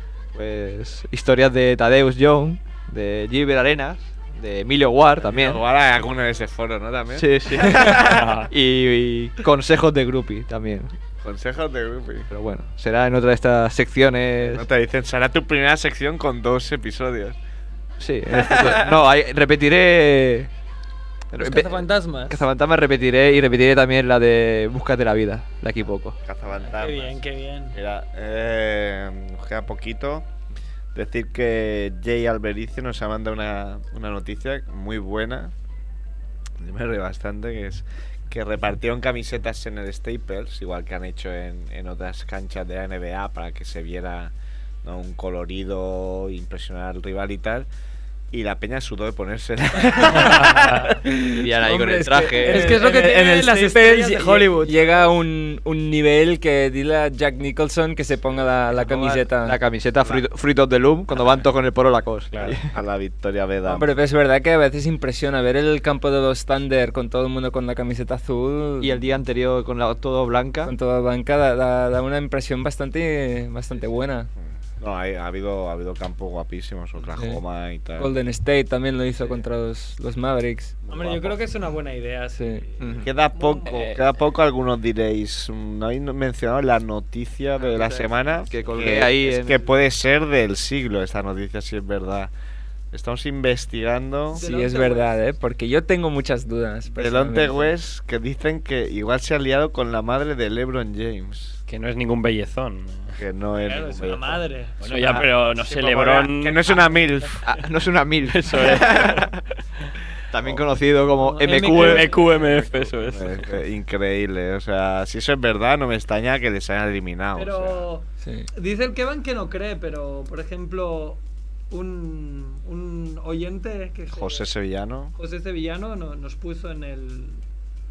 pues historias de Tadeus Young, de Gilbert Arenas, de Emilio Ward también. Igual hay alguno ah, de ese foro, ¿no? También. Sí, sí. y, y consejos de groupie también. Consejos de groupie. Pero bueno, será en otra de estas secciones. No te dicen, será tu primera sección con dos episodios. Sí, en el futuro. No, ahí repetiré. Los Repe- cazafantasmas. Cazafantasmas repetiré y repetiré también la de Búscate la vida, de aquí poco. Cazabantasmas. Qué bien, qué bien. Mira, eh, nos queda poquito. Decir que Jay Albericio nos ha mandado una, una noticia muy buena. Yo me reí bastante, que es que repartieron camisetas en el Staples, igual que han hecho en, en otras canchas de la NBA, para que se viera ¿no? un colorido, impresionar al rival y tal. Y la peña sudó de ponérsela. Y ahora ahí con el traje. Es que es lo que En el- tienen en el las Staples estrellas de lle- Hollywood. Llega a un, un nivel que dile a Jack Nicholson que se ponga la, la camiseta. La camiseta Fruit, Fruit of the Loom cuando van todos con el polo Lacoste. A la victoria Veda. Hombre, pero pues, es verdad que a veces impresiona ver el campo de los Thunder con todo el mundo con la camiseta azul. Y el día anterior con la todo blanca. Con toda blanca da, da- da una impresión bastante, bastante buena. No, hay- ha habido, ha habido campos guapísimos, Oklahoma y tal. Golden State también lo hizo contra los, los Mavericks. Hombre, yo creo que es una buena idea. Sí. Queda poco, Eh, queda poco, algunos diréis. No habéis mencionado la noticia Ah, de la que- semana. que colgué ahí Es en- que puede ser del siglo esta noticia, si es verdad. Estamos investigando. Sí, es verdad, ¿eh? Porque yo tengo muchas dudas. Del Onte personalmente. West que dicen que igual se ha liado con la madre de LeBron James. Que no es ningún bellezón. Que no es. Claro, es una madre. ah, Bueno, ya, pero no sé, Lebron. Que no es una MILF. Ah, no es una mil. Eso es. También conocido como MQ. MQMF, eso es. Eh, eh, Increíble, o sea, si eso es verdad, no me extraña que les hayan eliminado. o Pero. Sí. Dice el Kevin que no cree, pero por ejemplo, un, un oyente que se- sea, José Sevillano. José Sevillano no- nos puso en el